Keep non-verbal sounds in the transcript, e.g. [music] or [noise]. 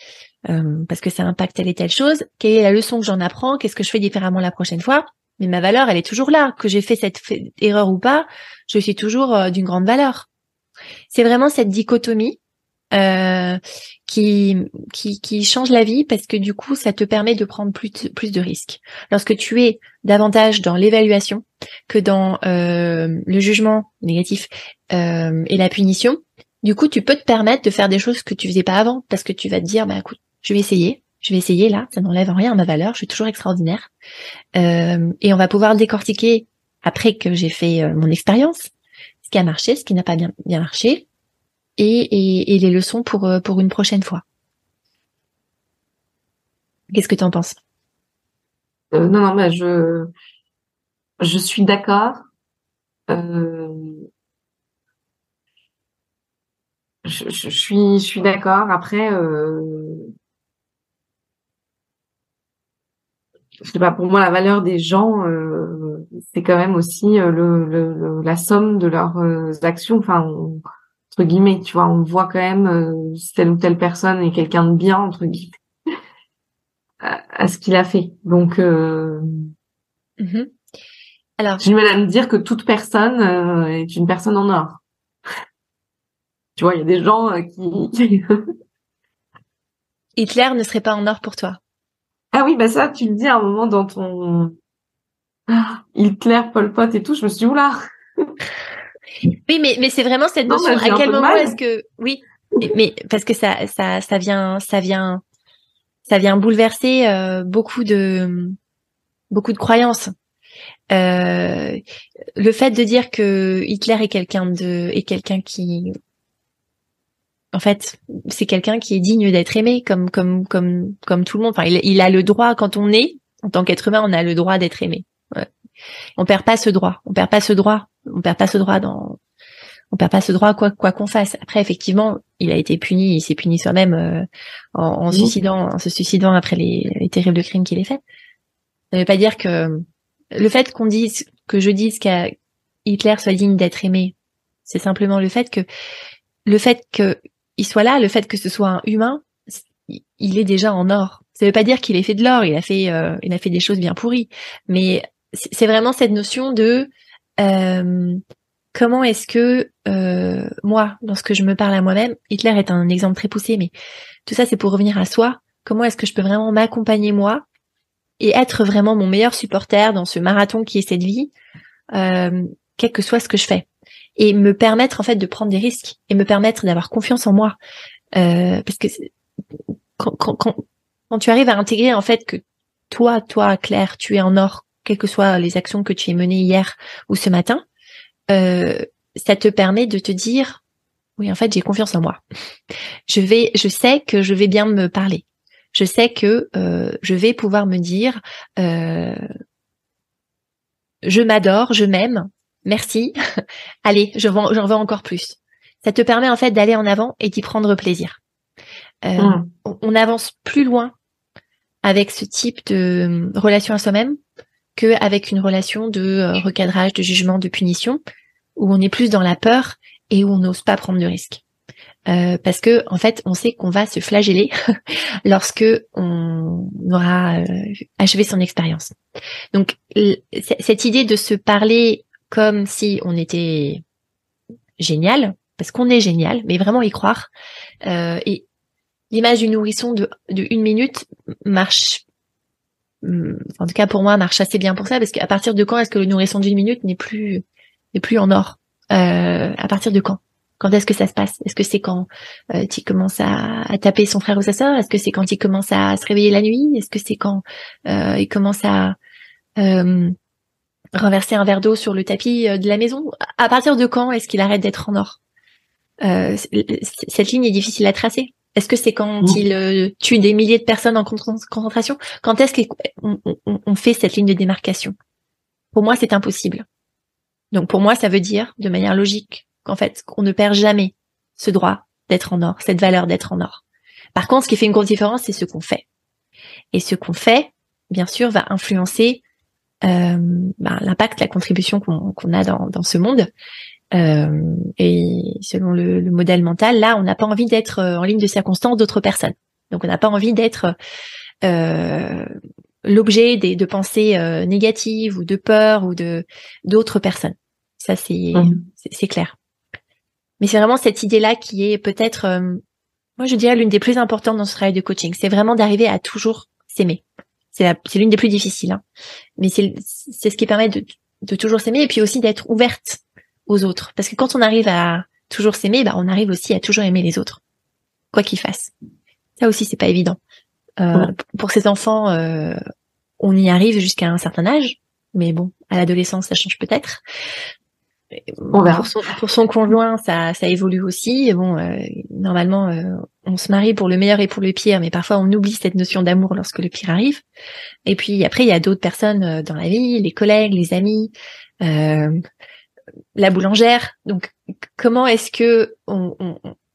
parce que ça impacte telle et telle chose. Quelle est la leçon que j'en apprends? Qu'est-ce que je fais différemment la prochaine fois? Mais ma valeur elle est toujours là, que j'ai fait cette erreur ou pas, je suis toujours d'une grande valeur. C'est vraiment cette dichotomie euh, qui, qui, qui change la vie parce que du coup, ça te permet de prendre plus de, plus de risques. Lorsque tu es davantage dans l'évaluation que dans euh, le jugement négatif euh, et la punition, du coup, tu peux te permettre de faire des choses que tu faisais pas avant parce que tu vas te dire, bah écoute, je vais essayer, je vais essayer là, ça n'enlève rien à ma valeur, je suis toujours extraordinaire. Euh, et on va pouvoir décortiquer après que j'ai fait euh, mon expérience, ce qui a marché, ce qui n'a pas bien, bien marché, et, et, les leçons pour, euh, pour une prochaine fois. Qu'est-ce que tu en penses? Euh, Non, non, mais je, je suis d'accord. Euh, je, je, suis, je suis d'accord. Après, euh, je sais pas. Pour moi, la valeur des gens, euh, c'est quand même aussi euh, le, le, la somme de leurs actions. Enfin, guillemets, tu vois, on voit quand même euh, si telle ou telle personne est quelqu'un de bien entre guillemets [laughs] à, ce qu'il a fait. Donc, euh, mm-hmm. alors, j'ai du mal à me dire que toute personne euh, est une personne en or. [laughs] tu vois, il y a des gens euh, qui [laughs] Hitler ne serait pas en or pour toi. Ah oui, bah ça, tu le dis à un moment dans ton Hitler, Pol Pot et tout. Je me suis dit oula. Oui, mais, mais c'est vraiment cette notion. à quel moment est-ce que, oui, mais parce que ça, ça, ça vient, ça vient, ça vient bouleverser euh, beaucoup de, beaucoup de croyances. Euh, le fait de dire que Hitler est quelqu'un de, est quelqu'un qui, en fait, c'est quelqu'un qui est digne d'être aimé, comme, comme, comme, comme tout le monde. Enfin, il, il a le droit quand on est, en tant qu'être humain, on a le droit d'être aimé. Ouais. On perd pas ce droit. On perd pas ce droit on perd pas ce droit dans on perd pas ce droit quoi quoi qu'on fasse. Après effectivement, il a été puni, il s'est puni soi-même euh, en, suicidant en se suicidant après les, terribles crimes qu'il a fait. Ça veut pas dire que le fait qu'on dise que je dise qu'Hitler Hitler soit digne d'être aimé, c'est simplement le fait que le fait que il soit là, le fait que ce soit un humain, il est déjà en or. Ça veut pas dire qu'il ait fait de l'or, il a fait euh, il a fait des choses bien pourries, mais c'est vraiment cette notion de euh, comment est-ce que euh, moi, lorsque je me parle à moi-même, Hitler est un exemple très poussé, mais tout ça c'est pour revenir à soi. Comment est-ce que je peux vraiment m'accompagner moi et être vraiment mon meilleur supporter dans ce marathon qui est cette vie, quel que soit ce que je fais, et me permettre en fait de prendre des risques et me permettre d'avoir confiance en moi, euh, parce que quand, quand, quand, quand tu arrives à intégrer en fait que toi, toi Claire, tu es en or quelles que soient les actions que tu as menées hier ou ce matin, euh, ça te permet de te dire oui en fait j'ai confiance en moi. Je vais, je sais que je vais bien me parler. Je sais que euh, je vais pouvoir me dire euh, je m'adore, je m'aime, merci. [laughs] Allez, j'en veux encore plus. Ça te permet en fait d'aller en avant et d'y prendre plaisir. Mmh. on avance plus loin avec ce type de relation à soi-même qu'avec une relation de euh, recadrage, de jugement, de punition, où on est plus dans la peur et où on n'ose pas prendre de risques. Euh, parce que en fait, on sait qu'on va se flageller [laughs] lorsque on aura euh, achevé son expérience. Donc cette idée de se parler comme si on était génial, parce qu'on est génial, mais vraiment y croire. Euh, et l'image du nourrisson de, de une minute marche, mm, en tout cas pour moi, marche assez bien pour ça, parce qu'à partir de quand est-ce que le nourrisson d'une minute n'est plus n'est plus en or? Euh, À partir de quand? Quand est-ce que ça se passe? Est-ce que c'est quand euh, tu commences à, à, taper son frère ou sa sœur? Est-ce que c'est quand il commence à se réveiller la nuit? Est-ce que c'est quand euh, il commence à euh, renverser un verre d'eau sur le tapis euh, de la maison À partir de quand est-ce qu'il arrête d'être en or? Euh, Cette ligne est difficile à tracer. Est-ce que c'est quand mmh. il tue des milliers de personnes en concentration? Quand est-ce qu'on on, on fait cette ligne de démarcation? Pour moi, c'est impossible. Donc pour moi, ça veut dire, de manière logique, qu'en fait, qu'on ne perd jamais ce droit d'être en or, cette valeur d'être en or. Par contre, ce qui fait une grosse différence, c'est ce qu'on fait. Et ce qu'on fait, bien sûr, va influencer euh, ben, l'impact, la contribution qu'on a dans, dans, ce monde. Euh, et selon le, le, modèle mental, là, on n'a pas envie d'être euh, en ligne de circonstance d'autres personnes. Donc, on n'a pas envie d'être euh, l'objet de pensées euh, négatives ou de peur ou de d'autres personnes. Ça, c'est mmh. c'est clair. Mais c'est vraiment cette idée-là qui est peut-être, euh, moi je dirais, l'une des plus importantes dans ce travail de coaching. C'est vraiment d'arriver à toujours s'aimer. C'est l'une des plus difficiles, hein. mais c'est ce qui permet de, de toujours s'aimer et puis aussi d'être ouverte aux autres. Parce que quand on arrive à toujours s'aimer, bah, on arrive aussi à toujours aimer les autres, quoi qu'ils fassent. Ça aussi, c'est pas évident. Euh, Pour ces enfants, euh, on y arrive jusqu'à un certain âge, mais bon, à l'adolescence, ça change peut-être. On verra. Pour son, conjoint, ça, ça évolue aussi. Bon, euh, normalement, euh, on se marie pour le meilleur et pour le pire, mais parfois on oublie cette notion d'amour lorsque le pire arrive. Et puis après, il y a d'autres personnes euh, dans la vie, les collègues, les amis, la boulangère. Donc, comment est-ce que on,